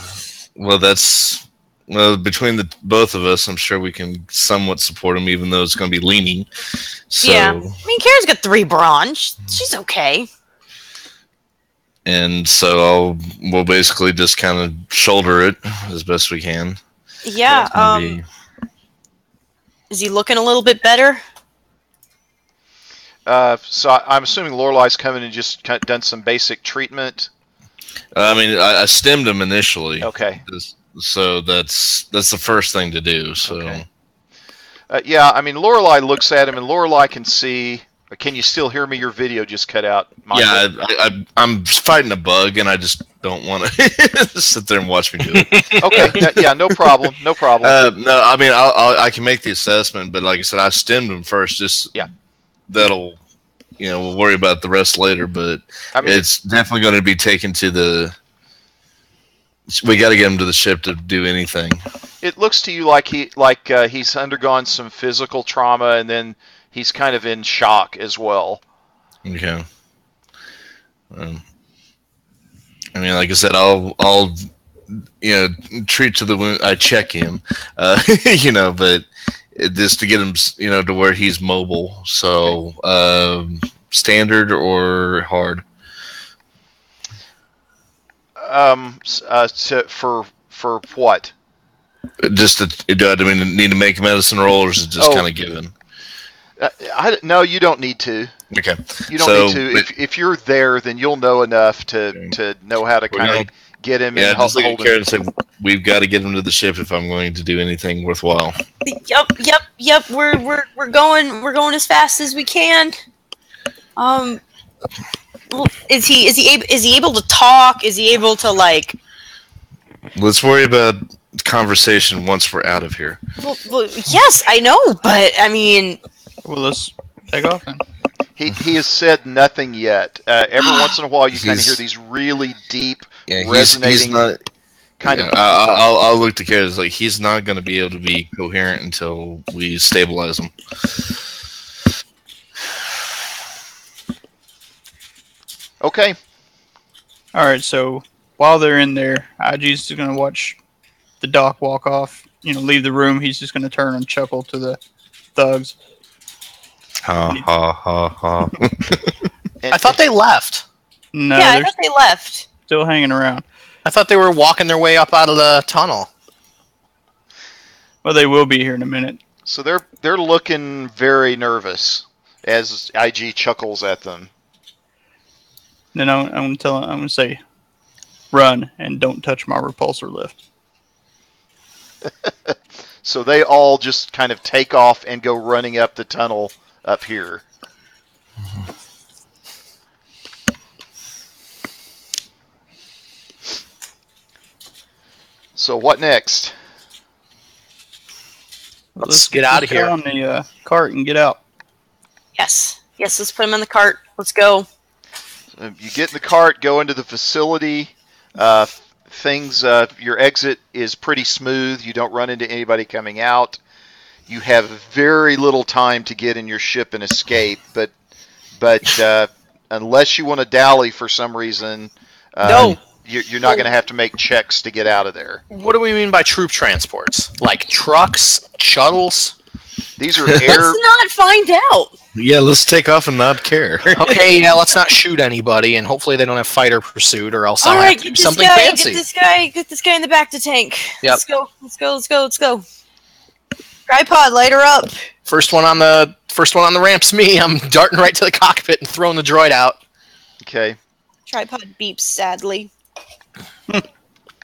Well, that's well between the both of us. I'm sure we can somewhat support him, even though it's going to be leaning. So, yeah. I mean, Kara's got three brawn. She's okay. and so I'll we'll basically just kind of shoulder it as best we can. Yeah. Um, be- is he looking a little bit better? Uh, so I, I'm assuming Lorelei's coming and just kind of done some basic treatment. I mean, I, I stemmed him initially, Okay. This- so that's that's the first thing to do. So. Okay. Uh, yeah, I mean Lorelei looks at him, and Lorelei can see. Can you still hear me? Your video just cut out. Michael. Yeah, I, I, I'm fighting a bug, and I just don't want to sit there and watch me do it. Okay. yeah, yeah, no problem. No problem. Uh, no, I mean, I'll, I'll, I can make the assessment, but like I said, I stemmed him first. Just Yeah. that'll you know, we'll worry about the rest later. But I mean, it's definitely going to be taken to the. We got to get him to the ship to do anything. it looks to you like he like uh, he's undergone some physical trauma, and then he's kind of in shock as well. Okay. Um, I mean, like I said, I'll I'll you know treat to the wound. I check him, uh, you know, but it, just to get him, you know, to where he's mobile. So um, standard or hard. Um, s- uh, to, for for what? Just to, do I mean need to make a medicine roll, or is it just Oh. kind of given? Uh, I, no, you don't need to. Okay. You don't So, need to. but- If, if you're there, then you'll know enough to, Okay. to know how to kind of get him Yeah, and just hold, look hold him. Karen and say we've got to get him to the ship if I'm going to do anything worthwhile. Yep, yep, yep. We're we're we're going we're going as fast as we can. Um, well, is he is he able is he able to talk? Is he able to like? Let's worry about conversation once we're out of here. Well, well, yes, I know, but I mean, Well, let's take off then. He, he has said nothing yet. Uh, every once in a while, you kind of hear these really deep, Yeah, he's, Resonating he's not. kind yeah, of. I, I- I'll, I'll look to Karen. It's like he's not going to be able to be coherent until we stabilize him. Okay, All right, so while they're in there, IG's just gonna watch the doc walk off. You know, leave the room. He's just gonna turn and chuckle to the thugs. Ha ha ha ha. I thought they left. No, yeah, I thought they left. still hanging around. I thought they were walking their way up out of the tunnel. Well, they will be here in a minute. so they're they're looking very nervous as IG chuckles at them. Then I'm, I'm gonna tell. I'm gonna say, run and don't touch my repulsor lift. So they all just kind of take off and go running up the tunnel up here. So what next? Let's get out of here. on the uh, cart and get out. Yes, yes. Let's put him in the cart. Let's go. Uh, You get in the cart, go into the facility. Uh, things, uh, your exit is pretty smooth. You don't run into anybody coming out. You have very little time to get in your ship and escape, but but uh, unless you want to dally for some reason, uh, No. you're, you're not going to have to make checks to get out of there. What do we mean by troop transports? Like trucks, shuttles? These are air. Let's not find out. Yeah, let's take off and not care. Okay, yeah, let's not shoot anybody, and hopefully they don't have fighter pursuit, or else All I'll right, have to get do this something guy. fancy. Get this guy. Get this guy in the bacta tank. Yep. Let's go. Let's go. Let's go. Let's go. Tripod, light her up. First one on the first one on the ramp's me. I'm darting right to the cockpit and throwing the droid out. Okay. Tripod beeps sadly.